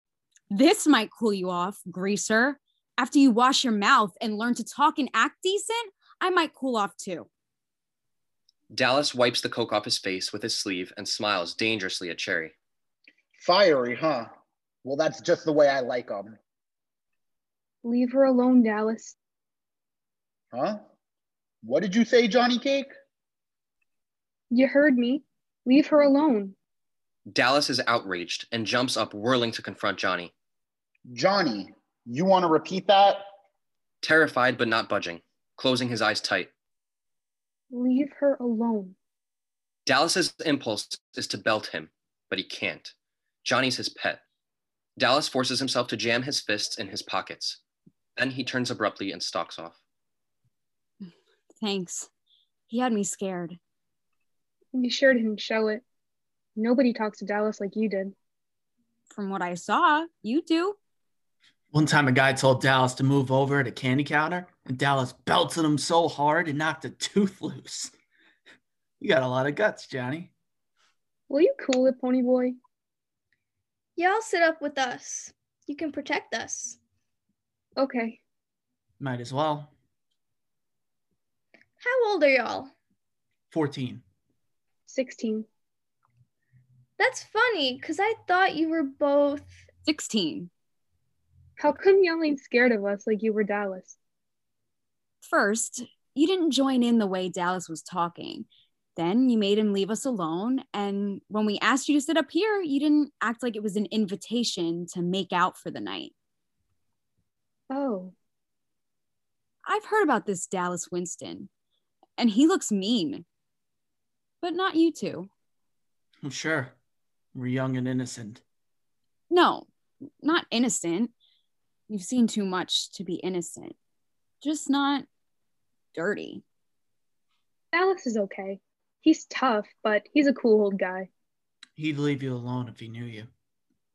This might cool you off, greaser. After you wash your mouth and learn to talk and act decent, I might cool off too. Dallas wipes the coke off his face with his sleeve and smiles dangerously at Cherry. Fiery, huh? Well, that's just the way I like 'em. Leave her alone, Dallas. Huh? What did you say, Johnny Cake? You heard me. Leave her alone. Dallas is outraged and jumps up, whirling to confront Johnny. Johnny, you want to repeat that? Terrified but not budging, closing his eyes tight. Leave her alone. Dallas's impulse is to belt him, but he can't. Johnny's his pet. Dallas forces himself to jam his fists in his pockets. Then he turns abruptly and stalks off. Thanks. He had me scared. You sure didn't show it. Nobody talks to Dallas like you did. From what I saw, you do. One time a guy told Dallas to move over at a candy counter, and Dallas belted him so hard it knocked a tooth loose. You got a lot of guts, Johnny. Will you cool it, Pony Boy? Y'all sit up with us. You can protect us. Okay. Might as well. How old are y'all? 14. 16. That's funny, because I thought you were both. 16. How come y'all ain't scared of us like you were Dallas? First, you didn't join in the way Dallas was talking. Then you made him leave us alone. And when we asked you to sit up here, you didn't act like it was an invitation to make out for the night. Oh, I've heard about this Dallas Winston, and he looks mean. But not you two. I'm sure. We're young and innocent. No, not innocent. You've seen too much to be innocent, just not dirty. Dallas is okay. He's tough, but he's a cool old guy. He'd leave you alone if he knew you.